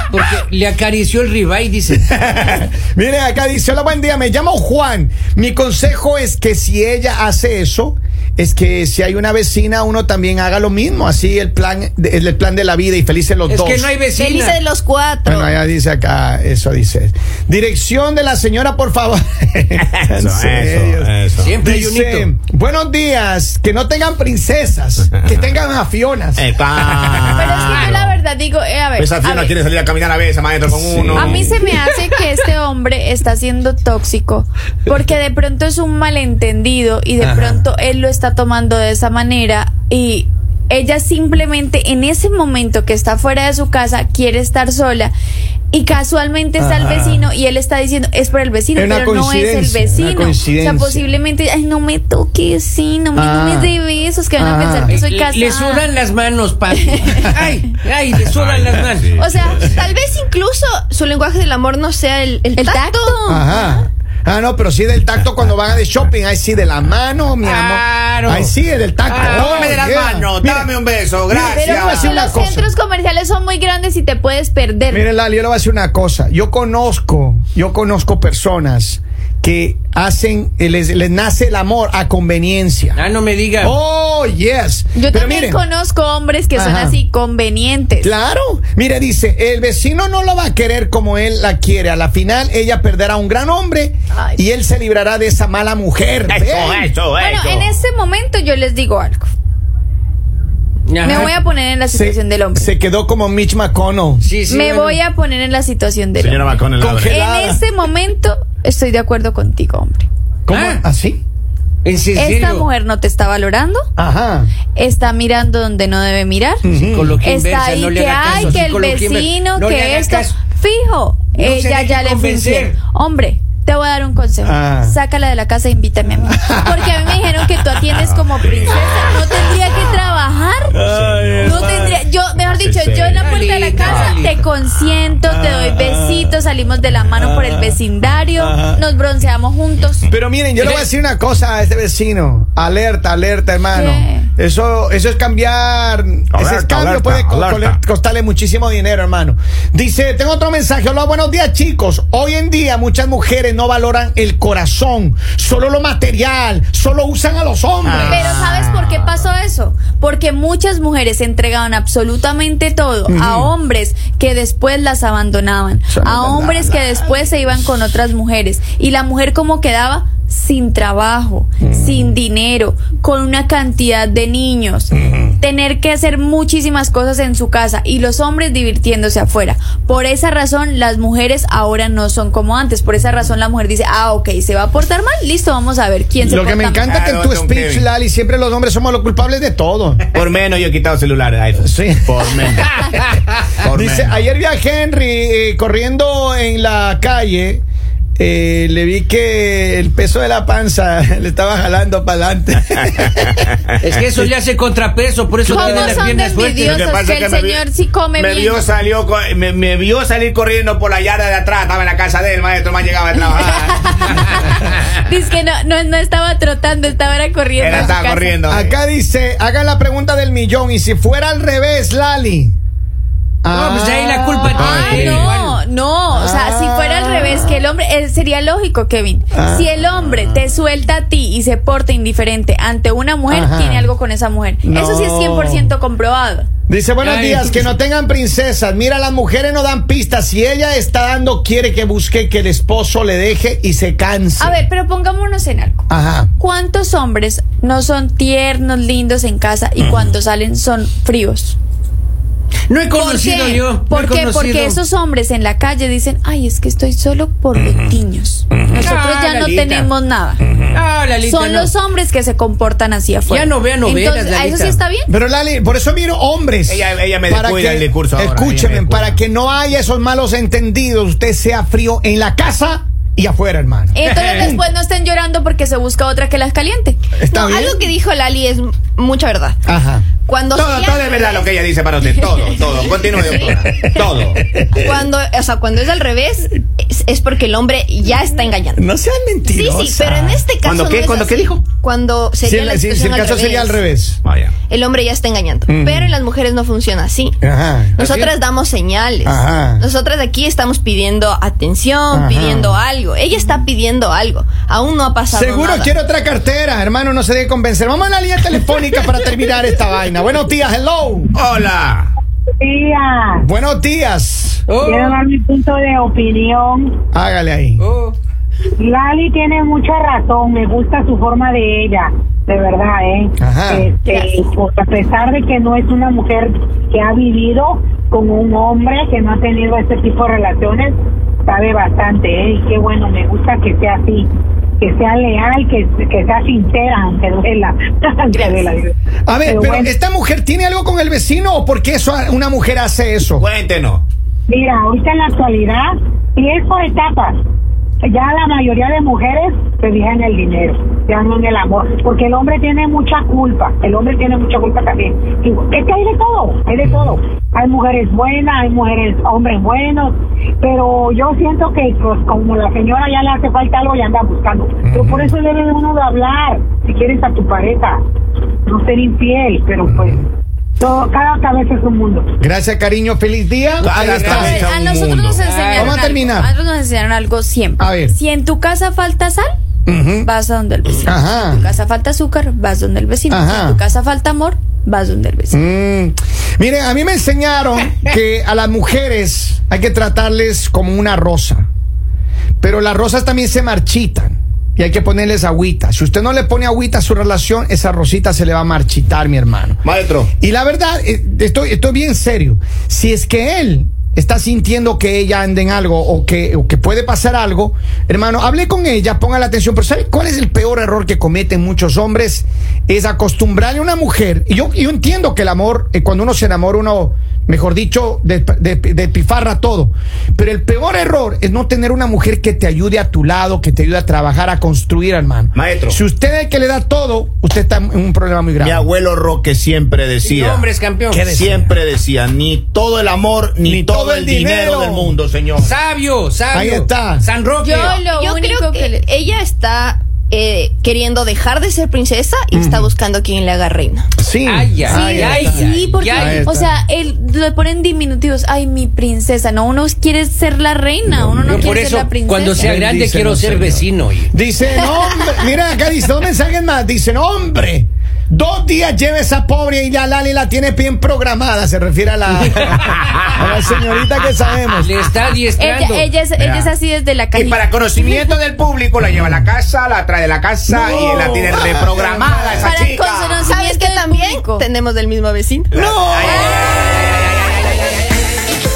Porque le acarició el ribeye, dice. Mire, acá dice, hola, buen día, me llamo Juan. Mi consejo es que si ella hace eso, es que si hay una vecina, uno también haga lo mismo. Así el plan, de- el, el plan de la vida y felices los es dos. que no hay Felices vecina. de los cuatro. bueno, ella dice acá, eso dice. Dirección de la señora, por favor. En Eso, serio. eso, eso. Siempre hay Dice, unito. buenos días, que no tengan princesas, que tengan a Fionas. Eh, Pero es que yo la verdad digo, eh, a ver. Esa a fiona ver. quiere salir a caminar a veces, maestro, con uno. A mí se me hace que este hombre está siendo tóxico, porque de pronto es un malentendido y de Ajá. pronto él lo está tomando de esa manera y ella simplemente en ese momento que está fuera de su casa quiere estar sola y casualmente está el vecino y él está diciendo es por el vecino, Es una pero no es el coincidencia, una vecino. O coincidencia. sea, posiblemente, ay, no me toques, sí, no me, no me Ah. dé besos, que van Ah. a pensar que soy casada. Le sudan las manos, papi. Ay, ay, le sudan Ay, las manos. sí. O sea, Tal vez incluso su lenguaje del amor no sea el, el el tacto. tacto. Ajá. Ah, no, pero sí del tacto cuando van de shopping. Ahí sí, de la mano, mi amor. Claro. Ahí sí, es del tacto. Ah, Oh, Tómame de las yeah. manos, Mira, dame un beso, mira, gracias. yo le voy a decir una los cosa. centros comerciales son muy grandes y te puedes perder. Mire, Lali, yo le voy a decir una cosa. Yo conozco, yo conozco personas que hacen, eh, les, les nace el amor a conveniencia. Ah, no me diga. Oh, yes. Yo Pero también miren, conozco hombres que son Ajá. así convenientes. Claro. Mire, dice, el vecino no lo va a querer como él la quiere. A la final, ella perderá a un gran hombre Ay. y él se librará de esa mala mujer. Eso, Ven. eso, bueno, eso. en este momento yo les digo algo. Ajá. Me voy a poner en la situación del hombre. se quedó como Mitch McConnell. Sí, sí, Me bueno. voy a poner en la situación del Señora hombre. Macón, Con abre. gel. Macalada. En este momento estoy de acuerdo contigo, hombre. ¿Cómo? Ah. ¿Así? ¿En Esta serio? mujer no te está valorando, Ajá. está mirando donde no debe mirar. Psicología Está inversa, ahí no le que haga caso, hay, que el psicología inversa. vecino, No le que haga esto. caso. Fijo, No se ella deje ya le fue convencer. infiel. Hombre, te voy a dar un consejo. Ah. Sácala de la casa e invítame a mí. Porque a mí me dijeron que tú atiendes Ah, como princesa. No tendría que trabajar. No tendría, yo, mejor dicho, yo en la puerta de la casa Dale. te consiento, te Ah, doy besitos, salimos de la mano por el vecindario, ah. nos bronceamos juntos. Pero miren, yo le voy a decir una cosa a este vecino. Alerta, alerta, hermano. ¿Qué? Eso, eso es cambiar. Ese Alerta, cambio alerta, puede co- alerta. cole- costarle muchísimo dinero, hermano. Dice, tengo otro mensaje. Hola, buenos días, chicos. Hoy en día muchas mujeres no valoran el corazón, solo lo material, solo usan a los hombres. Ah. Pero ¿sabes por qué pasó eso? Porque muchas mujeres entregaban absolutamente todo a hombres que después las abandonaban, Eso no es a verdad. hombres que después se iban con otras mujeres. Y la mujer como quedaba sin trabajo, sin dinero, con una cantidad de niños, tener que hacer muchísimas cosas en su casa y los hombres divirtiéndose afuera. Por esa razón las mujeres ahora no son como antes. Por esa razón la mujer dice, ah, ok, se va a portar mal, listo, vamos a ver quién se Lo que me porta mal". encanta es que en Claro, tu Ah, don speech, Kevin. Lali, siempre los hombres somos los culpables de todo. Por menos yo he quitado celular de iPhone. Sí. Por menos. Por Dice, menos. ayer vi a Henry eh, corriendo en la calle. eh, le vi que el peso de la panza le estaba jalando para adelante. Es que eso le hace contrapeso, por eso ¿Cómo tiene las son de piernas fuertes. envidiosos? Lo pasa que es el me vi- señor sí come me bien. Vio salió, co- me, me vio salir corriendo por la yarda de atrás. Estaba en la casa de él, maestro. Más llegaba a trabajar. Dice que no, no, no estaba trotando, estaba era corriendo. él a su estaba casa. corriendo. Acá dice, hagan la pregunta del millón. Y si fuera al revés, Lali. No, pues ahí la culpa Ah, tiene. no, no. O sea, si fuera al revés, que el hombre. eh, sería lógico, Kevin. Ah. Si el hombre te suelta a ti y se porta indiferente ante una mujer, Ajá. tiene algo con esa mujer. No. Eso sí es 100% comprobado. Dice, buenos Ay. días, que no tengan princesas. Mira, las mujeres no dan pistas. Si ella está dando, quiere que busque que el esposo le deje y se canse. A ver, pero pongámonos en algo. Ajá. ¿Cuántos hombres no son tiernos, lindos en casa y cuando salen son fríos? No he ¿Por conocido qué? yo. no he ¿Por qué? conocido. Porque esos hombres en la calle dicen, ay, es que estoy solo por botiños. Nosotros Ah, ya no Lalita. tenemos nada. Ah, Lalita, Son no. los hombres que se comportan así afuera. Ya no vea novelas, Entonces, ¿a ¿Eso Lalita. sí está bien? Pero Lali, por eso miro hombres. Ella- ella me Para descuida que- el discurso ahora, Escúcheme, ella me descuida. para que no haya esos malos entendidos, usted sea frío en la casa y afuera, hermano. Eh, Entonces después no estén llorando porque se busca otra que las caliente. ¿Está No, bien? algo que dijo Lali es mucha verdad. Ajá. Cuando Todo, sean- todo es verdad lo que ella dice para usted. Todo, todo. Continúe, doctora. Todo. Cuando, o sea, cuando es al revés, es, es porque el hombre ya está engañando. No sean Sí, mentirosos. sí, pero en este caso. ¿Cuando no qué? es ¿Cuando qué así. dijo? Cuando Si, sería el- la si- si situación el caso sería al revés. Vaya. El hombre ya está engañando. Ujú. Pero en las mujeres no funciona así. Ajá. Nosotras damos señales. Ajá. Nosotras aquí estamos pidiendo atención, Ajá. pidiendo algo. Ella está pidiendo algo. Aún no ha pasado Seguro nada. quiere otra cartera, hermano, no se deje convencer. Vamos a la línea telefónica para terminar esta vaina. Buenos días, hello. Hola. Tía, Buenos días. Oh, quiero dar mi punto de opinión. Hágale ahí. oh. Lali tiene mucha razón, me gusta su forma de ella, de verdad, ¿eh? Ajá. Este, porque a pesar de que no es una mujer que ha vivido con un hombre que no ha tenido este tipo de relaciones, sabe bastante, ¿eh? Y qué bueno, me gusta que sea así, que sea leal, que, que sea sincera, aunque duela. Aunque duela. A ver, pero bueno. ¿esta mujer tiene algo con el vecino o por qué eso, una mujer hace eso? Cuéntenos. Mira, ahorita en la actualidad, y es por etapas. Ya la mayoría de mujeres se fijan en el dinero, ya no en el amor, porque el hombre tiene mucha culpa, el hombre tiene mucha culpa también. Y es que hay de todo, hay de todo. Hay mujeres buenas, hay mujeres, hombres buenos, pero yo siento que pues, como la señora ya le hace falta algo y anda buscando. Pero por eso debe de uno de hablar, si quieres a tu pareja, no ser infiel, pero pues todo, cada cabeza es un mundo. Gracias, cariño. Feliz día. Cada Ahí está. cabeza. A un nosotros mundo. nos enseñaron Vamos a algo. terminar. A nosotros nos enseñaron algo siempre. A ver. Si en tu casa falta sal, Ujú. vas a donde el vecino. Ajá. Si en tu casa falta azúcar, vas donde el vecino. Ajá. Si en tu casa falta amor, vas donde el vecino. Mm, Miren, a mí me enseñaron que a las mujeres hay que tratarles como una rosa. Pero las rosas también se marchitan y hay que ponerles agüita. Si usted no le pone agüita a su relación, esa rosita se le va a marchitar, mi hermano. Maestro. Y la verdad, eh, estoy, estoy bien serio. Si es que él está sintiendo que ella anda en algo o que, o que puede pasar algo, hermano, hable con ella, ponga la atención. Pero ¿sabe cuál es el peor error que cometen muchos hombres? Es acostumbrarle a una mujer. Y yo, yo entiendo que el amor, eh, cuando uno se enamora, uno, mejor dicho, de, de- de pifarra todo. Pero el peor error es no tener una mujer que te ayude a tu lado, que te ayude a trabajar, a construir, hermano. Maestro. Si usted es el que le da todo, usted está en un problema muy grave. Mi abuelo Roque siempre decía. No, hombre, es campeón. ¿Qué decía? Siempre decía, ni todo el amor, ni, Ni todo, el dinero del mundo, señor. Sabio, sabio. Ahí está. San Roque. Yo lo Yo único creo que, que le- ella está eh, queriendo dejar de ser princesa y está buscando a quien le haga reina. Sí. Ay, ay, Sí, ay, sí, ay, porque, ay. o sea, el, lo ponen diminutivos. Ay, mi princesa. No, uno quiere ser la reina. Uno no Yo por quiere ser eso, la princesa. cuando sea Bendícenos, grande, quiero ser Señor. vecino. oye. Dicen, hombre, mira acá dice dos mensajes más. Dicen, hombre, dos días lleva esa pobre y la Lali la tiene bien programada. Se refiere a la, a la señorita que sabemos. Le está Ella, adiestrando. Ah, ella es, ella es así desde la Y calle. para conocimiento del público, la lleva a la casa, la trae de la casa No. y la tiene reprogramada esa Para chica. consonancia- Conocimiento ¿Sabes que del también público. tenemos del mismo vecino? No.